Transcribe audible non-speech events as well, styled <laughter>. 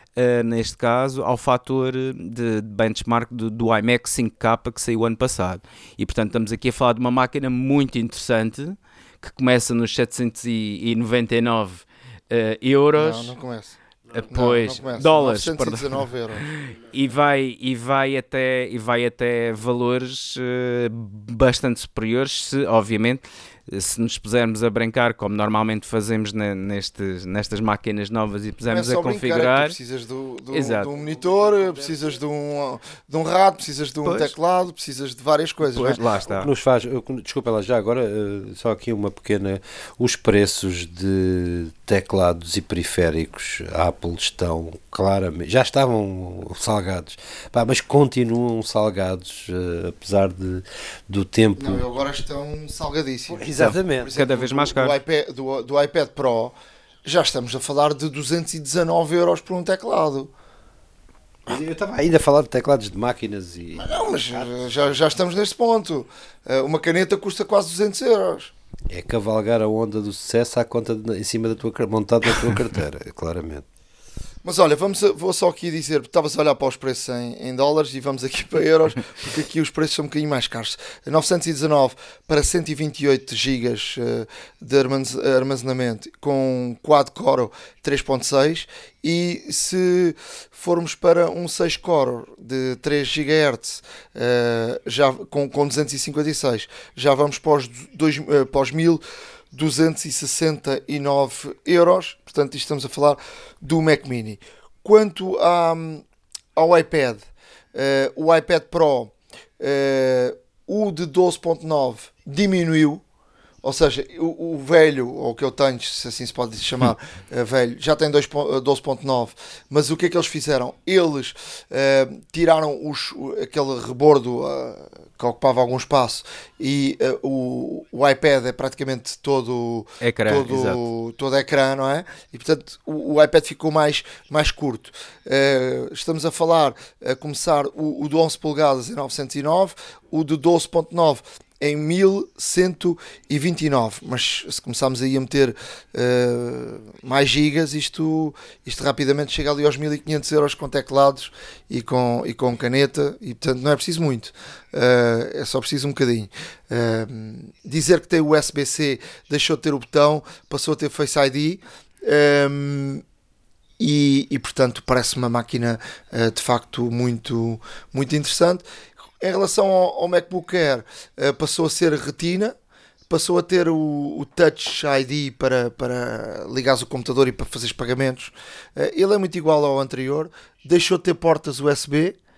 uh, neste caso, ao fator de, benchmark do, do iMac 5K que saiu ano passado. E portanto estamos aqui a falar de uma máquina muito interessante que começa nos 799 uh, euros. Não, não começa. Pois, não, não dólares, euros. <laughs> E vai, e vai até, e vai até valores uh, bastante superiores, se, obviamente, se nos pusermos a brincar, como normalmente fazemos nestes, nestas máquinas novas e pusermos é a configurar. É precisas do, do, de um monitor, precisas de um, de um rato, precisas de um pois. teclado, precisas de várias coisas. Pois, é? lá está. O que nos faz, desculpa lá, já agora, eh, só aqui uma pequena. Os preços de teclados e periféricos Apple estão claramente, já estavam salgados, Pá, mas continuam salgados, uh, apesar de, do tempo. Não, agora estão salgadíssimos. Exatamente. Exemplo, Cada vez mais caro. Do iPad, do, do iPad Pro, já estamos a falar de 219 euros por um teclado. Eu estava ainda a falar de teclados de máquinas e. Mas não, mas já, já estamos neste ponto. Eh, uma caneta custa quase 200 euros. É cavalgar a onda do sucesso à conta de, em cima da tua montado na tua <laughs> carteira, claramente. Mas olha, vamos, vou só aqui dizer, estavas a olhar para os preços em, em, dólares e vamos aqui <laughs> para euros, porque aqui os preços são um bocadinho mais caros. 919 para 128 GB eh, de armazenamento com quad-core 3.6 e se formos para um 6 core de 3 GHz uh, já com, com 256 já vamos para os, dois, uh, para os 1000 269 euros. Portanto, estamos a falar do Mac Mini. Quanto à, ao iPad, o iPad Pro, o de 12.9 diminuiu, ou seja, o, o, velho, ou o que eu tenho, se assim se pode chamar, uh, velho, já tem 12.9, mas o que é que eles fizeram? Eles uh, tiraram os, aquele rebordo uh, que ocupava algum espaço e o, o, iPad é praticamente todo ecrã, todo, todo ecrã, não é? E portanto o, o iPad ficou mais, mais curto. estamos a falar, a começar o, o de 11 polegadas em 909, o de 12.9 em 1129. Mas se começarmos aí a meter uh, mais gigas, isto, isto rapidamente chega ali aos 1500 euros com teclados e com, e com caneta, e portanto não é preciso muito, uh, é só preciso um bocadinho. Uh, dizer que tem USB-C deixou de ter o botão, passou a ter Face ID. Um, e, e, portanto parece uma máquina de facto muito, muito interessante. Em relação ao, ao MacBook Air, uh, passou a ser retina, passou a ter o, o, Touch ID para, para ligares o computador e para fazer pagamentos. Uh, ele é muito igual ao anterior, deixou de ter portas USB,